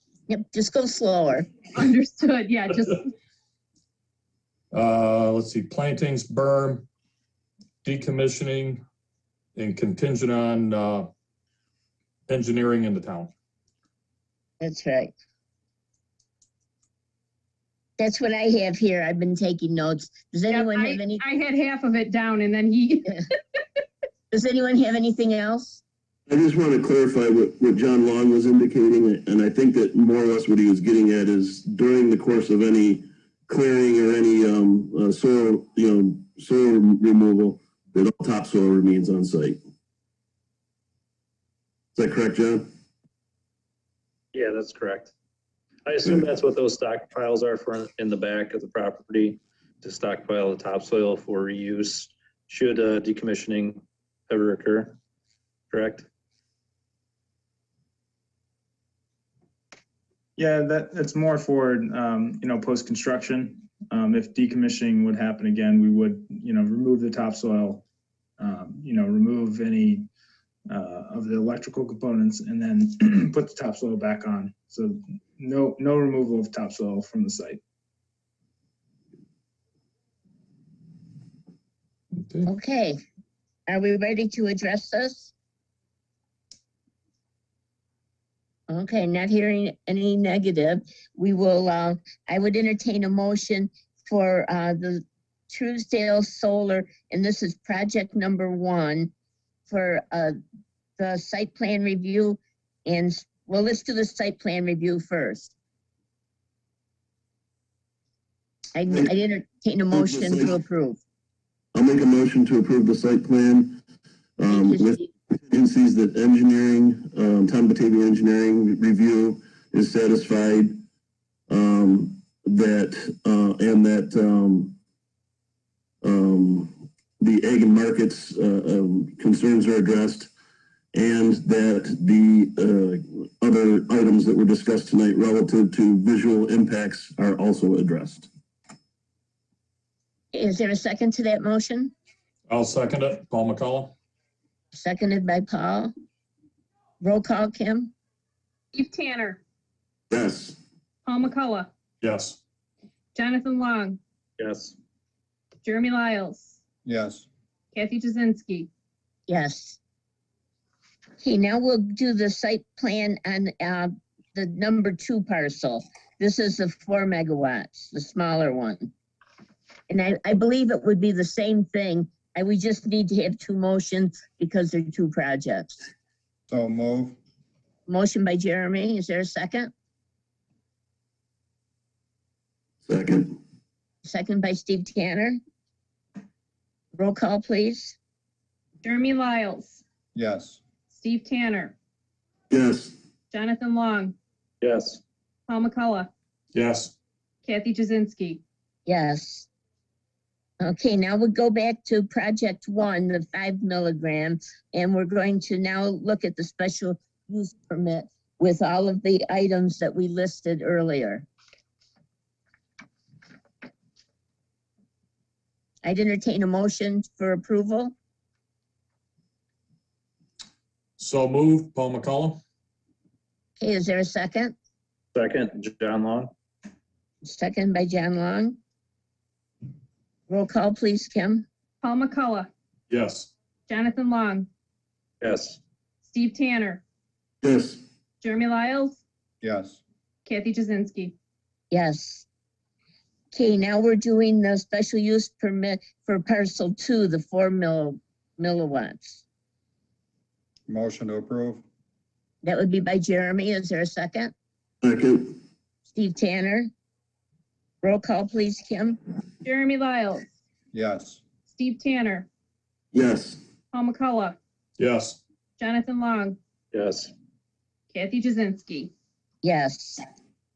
Yep, just go slower. Understood, yeah, just, Uh, let's see, plantings, berm, decommissioning, and contingent on, uh, engineering in the town. That's right. That's what I have here. I've been taking notes. Does yeah, anyone have I any, I had half of it down and then he, does anyone have anything else? I just want to clarify what, what John Long was indicating, and I think that more or less what he was getting at is during the course of any clearing or any, um, uh, soil, you know, soil removal, that all topsoil remains on site. Is that correct, John? Yeah, that's correct. I assume that's what those stockpiles are for in the back of the property, to stockpile the topsoil for reuse should uh, decommissioning ever occur, correct? Yeah, that, that's more for, um, you know, post-construction. Um, if decommissioning would happen again, we would, you know, remove the topsoil, um, you know, remove any, uh, of the electrical components and then put the topsoil back on. So no, no removal of topsoil from the site. Okay. Okay. Are we ready to address this? Okay, not hearing any negative. We will, uh, I would entertain a motion for, uh, the Truesdale Solar, and this is project number one for, uh, the site plan review and, well, let's do the site plan review first. I, I entertain a motion to approve. I'll make a motion to approve the site plan, um, Thank you, with Steve. agencies that engineering, um, Tom Batavia Engineering Review is satisfied, um, that, uh, and that, um, um, the egg and markets, uh, um, concerns are addressed, and that the, uh, other items that were discussed tonight relative to visual impacts are also addressed. Is there a second to that motion? I'll second it. Paul McCollum? Seconded by Paul. Roll call, Kim? Steve Tanner, Yes. Paul McCullough, Yes. Jonathan Long, Yes. Jeremy Lyles, yes. Kathy Jazinski. Yes. Okay, now we'll do the site plan on uh, the number two parcel. This is the four megawatts, the smaller one. And I, I believe it would be the same thing. I, we just need to have two motions because they're two projects. So move, Motion by Jeremy, is there a second? Second. Second by Steve Tanner. Roll call, please. Jeremy Lyles, yes. Steve Tanner, Yes. Jonathan Long, Yes. Paul McCullough, Yes. Kathy Jazinski. Yes. Okay, now we go back to project one, the five milligram, and we're going to now look at the special use permit with all of the items that we listed earlier. I'd entertain a motion for approval. So moved. Paul McCollum? Okay, is there a second? Second, John Long? Second by John Long. Roll call, please, Kim. Paul McCullough, Yes. Jonathan Long, Yes. Steve Tanner, Yes. Jeremy Lyles, Yes, Kathy Jazinski. Yes. Okay, now we're doing the special use permit for parcel two, the four mil, milliwatts. motion to approve, That would be by Jeremy. Is there a second? Second. Steve Tanner? Roll call, please, Kim? Jeremy Lyles, yes. Steve Tanner, Yes. Paul McCullough, Yes. Jonathan Long, Yes. Kathy Jazinski. Yes.